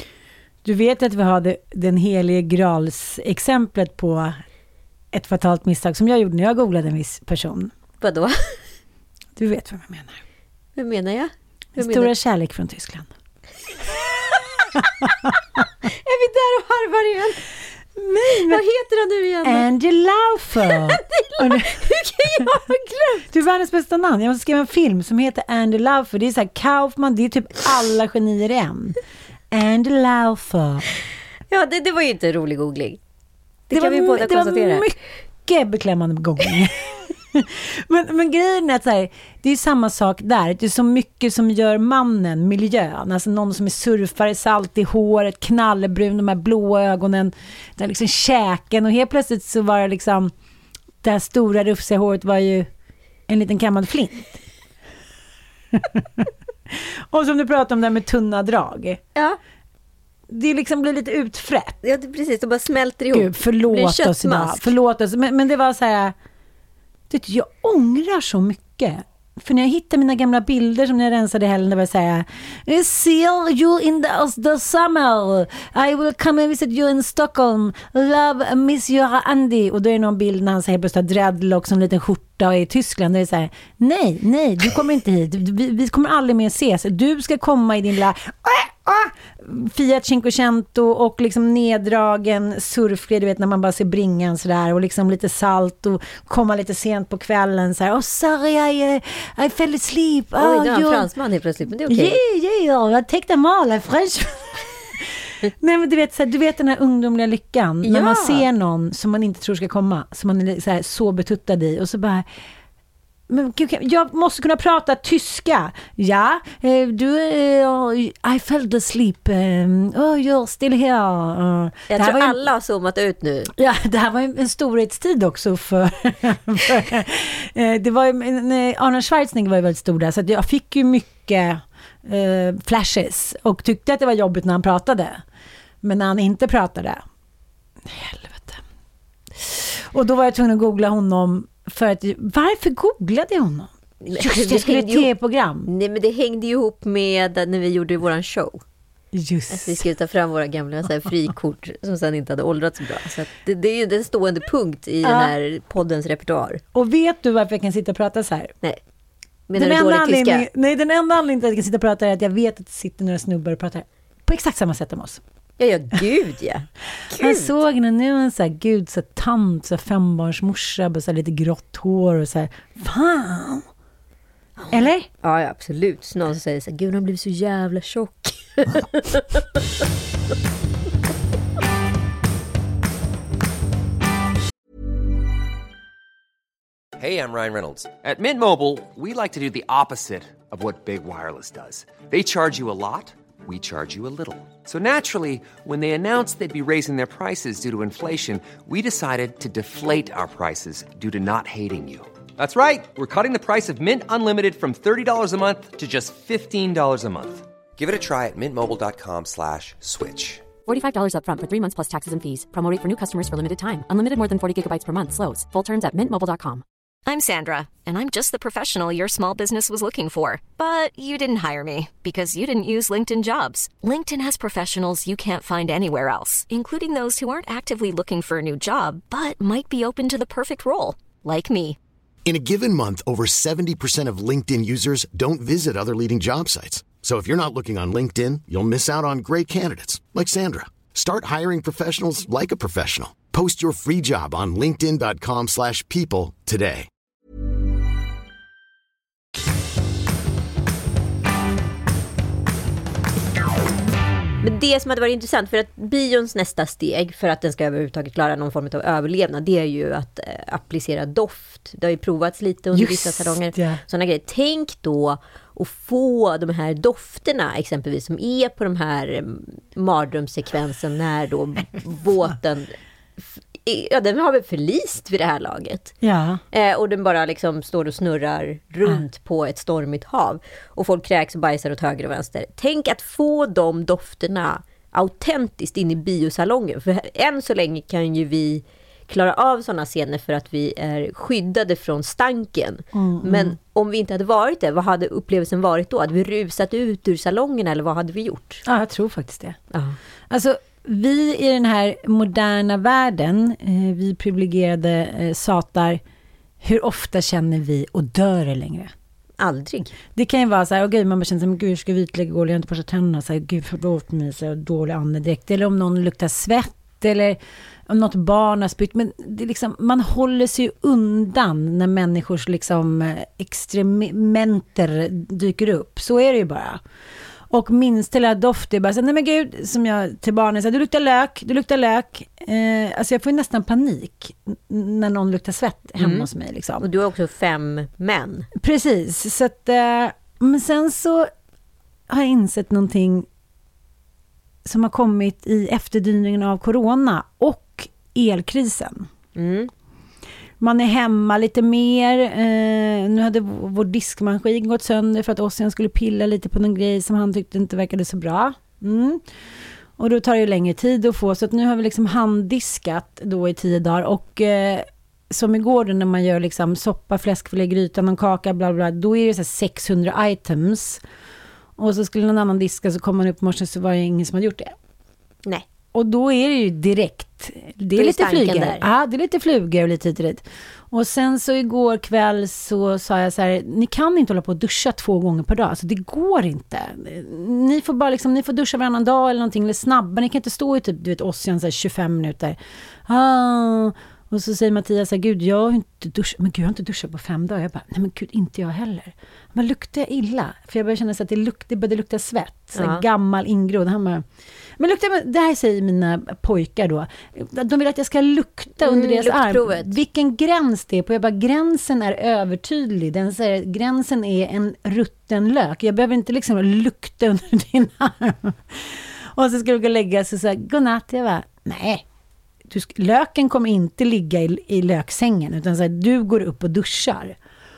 Du vet att vi har det, den helige grals exemplet på ett fatalt misstag som jag gjorde när jag googlade en viss person. Vadå? Du vet vad jag menar. Hur menar jag? Hur Stora menar? kärlek från Tyskland. Är vi där och harvar igen? Nej, Vad heter han nu igen? Andy Laufer. Hur kan jag ha glömt? Du är världens bästa namn. Jag måste skriva en film som heter Andy Laufer. Det är så här Kaufman, det är typ alla genier i en. Andy Laufer. Ja, det, det var ju inte en rolig googling. Det, kan var, vi båda det konstatera. var mycket beklämmande googling. men, men grejen är att så här, det är samma sak där. Det är så mycket som gör mannen, miljön. Alltså någon som är surfare, salt i håret, knallbrun, de här blå ögonen, den liksom käken och helt plötsligt så var det liksom, det här stora rufsiga håret var ju en liten kammad flint. och som du pratade om det här med tunna drag. Ja. det liksom blir lite utfrätt. Ja, precis. De bara smälter ihop. Gud, förlåt oss idag. Förlåt oss. Men, men det var så här, vet du, jag ångrar så mycket. För när jag hittade mina gamla bilder som när jag rensade i helgen, där var så här, "I see you in the, the summer, I will come and visit you in Stockholm, love, miss you Andy. Och då är det någon bild när han säger plötsligt har dreadlocks och en liten skjorta och är i Tyskland. Det är så här, nej, nej, du kommer inte hit. Vi, vi kommer aldrig mer ses. Du ska komma i din lilla Fiat Cinquecento och liksom neddragen surfkläder, du vet när man bara ser bringan sådär och liksom lite salt och komma lite sent på kvällen så här. Oh sorry I, uh, I fell asleep. Oj, Oh, var en you're- fransman helt plötsligt, men det är okej. Yeah, yeah, I take them all, I French. Nej men du vet, så här, du vet den här ungdomliga lyckan. När Ja. man ser någon som man inte tror ska komma, som man är så, här, så betuttad i och så bara men gud, jag måste kunna prata tyska. Ja, eh, du, eh, I fell asleep. eh, Oh, you're still here. Det Jag tror var ju- alla har zoomat ut nu. Ja, det här var ju en storhetstid också för... för det var ju, Arnold Schwarzenegger var ju väldigt stor där, så jag fick ju mycket eh, flashes och tyckte att det var jobbigt när han pratade. Men när han inte pratade, helvete. Och då var jag tvungen att googla honom för att, varför googlade jag honom? Just det, jag skulle ett tv-program. Nej, men det hängde ihop med när vi gjorde våran show. Just. Att vi skulle ta fram våra gamla så här, frikort som sen inte hade åldrats så bra. Så det, det är ju en stående punkt i den Ja. här poddens repertoar. Och vet du varför jag kan sitta och prata så här? Nej. Menar den du enda dålig tyska? nej, den enda anledningen till att jag kan sitta och prata är att jag vet att det sitter några snubbar och pratar på exakt samma sätt som oss. Ja, ja, gud ja. Jag såg henne nu, en så här, gud, så här, tant, så här, fembarnsmorsa, med så här, lite grått hår och så här, fan! Eller? Ja, ja absolut. Någon som säger så här, gud han har blivit så jävla tjock. Hey, I'm Ryan Reynolds. At Mint Mobile, we like to do the opposite of what Big Wireless does. They charge you a lot, we charge you a little. So naturally, when they announced they'd be raising their prices due to inflation, we decided to deflate our prices due to not hating you. That's right. We're cutting the price of Mint Unlimited from $30 a month to just $15 a month. Give it a try at mintmobile.com slash switch. $45 upfront for three months plus taxes and fees. Promo for new customers for limited time. Unlimited more than 40 gigabytes per month. Slows. Full terms at mintmobile.com. I'm Sandra, and I'm just the professional your small business was looking for. But you didn't hire me because you didn't use LinkedIn jobs. LinkedIn has professionals you can't find anywhere else, including those who aren't actively looking for a new job but might be open to the perfect role, like me. In a given month, over 70% of LinkedIn users don't visit other leading job sites. So if you're not looking on LinkedIn, you'll miss out on great candidates like Sandra. Start hiring professionals like a professional. Post your free job on linkedin.com/people slash people today. Men det som hade varit intressant, för att bions nästa steg för att den ska överhuvudtaget klara någon form av överlevnad, det är ju att eh, applicera doft. Det har ju provats lite under Just vissa salonger. Sådana grejer. Tänk då att få de här dofterna exempelvis som är på de här eh, mardrömssekvensen när då båten Ja, den har väl förlist vid det här laget. Ja. Eh, och den bara liksom står och snurrar runt på ett stormigt hav. Och folk kräks och bajsar åt höger och vänster. Tänk att få de dofterna autentiskt in i biosalongen. För än så länge kan ju vi klara av sådana scener för att vi är skyddade från stanken. Mm, Men mm. om vi inte hade varit det, vad hade upplevelsen varit då? Hade vi rusat ut ur salongen eller vad hade vi gjort? Ja, jag tror faktiskt det. Ja. Alltså, vi i den här moderna världen, eh, vi privilegierade eh, satar, hur ofta känner vi och dör det längre? Aldrig. Det kan ju vara så här, och gud, man bara känner men gud, hur ska vitlägga går, jag har inte borstat tänderna, så här, gud förlåt mig, så här, dålig andedräkt, eller om någon luktar svett, eller om något barn har spytt, men det är liksom, man håller sig ju undan när människors liksom eh, extrementer dyker upp, så är det ju bara. Och minsta lilla doft, är bara så nej men gud, som jag till barnen säger, du luktar lök, du luktar lök. Eh, alltså jag får ju nästan panik när någon luktar svett hemma Mm. hos mig. Liksom. Och du har också fem män. Precis, så att, eh, men sen så har jag insett någonting som har kommit i efterdyningen av corona och elkrisen. Mm. Man är hemma lite mer. Eh, nu hade vår diskmaskin gått sönder för att Ossian skulle pilla lite på någon grej som han tyckte inte verkade så bra. Mm. Och då tar det ju längre tid att få, så att nu har vi liksom handdiskat då i tio dagar. Och eh, som igår då när man gör liksom soppa, fläskfilé, gryta, någon kaka, bla bla, då är det så här 600 items. Och så skulle någon annan diska, så kom man upp i morse så var det ingen som hade gjort det. Nej. Och då är det ju direkt, det är är lite flugor. där. Ja, det är lite flugor och lite hit och dit. Och sen så igår kväll så sa jag så här, ni kan inte hålla på och duscha två gånger per dag. Alltså det går inte. Ni får bara liksom, ni får duscha varannan dag eller någonting, eller snabbare. Ni kan inte stå i typ, du vet, Ossian så här 25 minuter. Ah. Och så säger Mattias så här, gud jag har inte duschat, men gud jag har inte duschat på fem dagar. Jag bara, nej men gud inte jag heller. Men luktar jag illa? För jag började känna så att det, luk, det började lukta svett. Så här Ja. gammal ingrodd. Han bara, men luktar, det här säger mina pojkar då. De vill att jag ska lukta under Mm, deras luktprovet. arm. Vilken gräns det är på. Jag bara, gränsen är övertydlig. Den säger, gränsen är en rutten lök. Jag behöver inte liksom lukta under din arm. Och så ska du gå och lägga sig och säga, godnatt. Jag bara, nej. Du, löken kommer inte ligga i, i löksängen, utan så här, du går upp och duschar.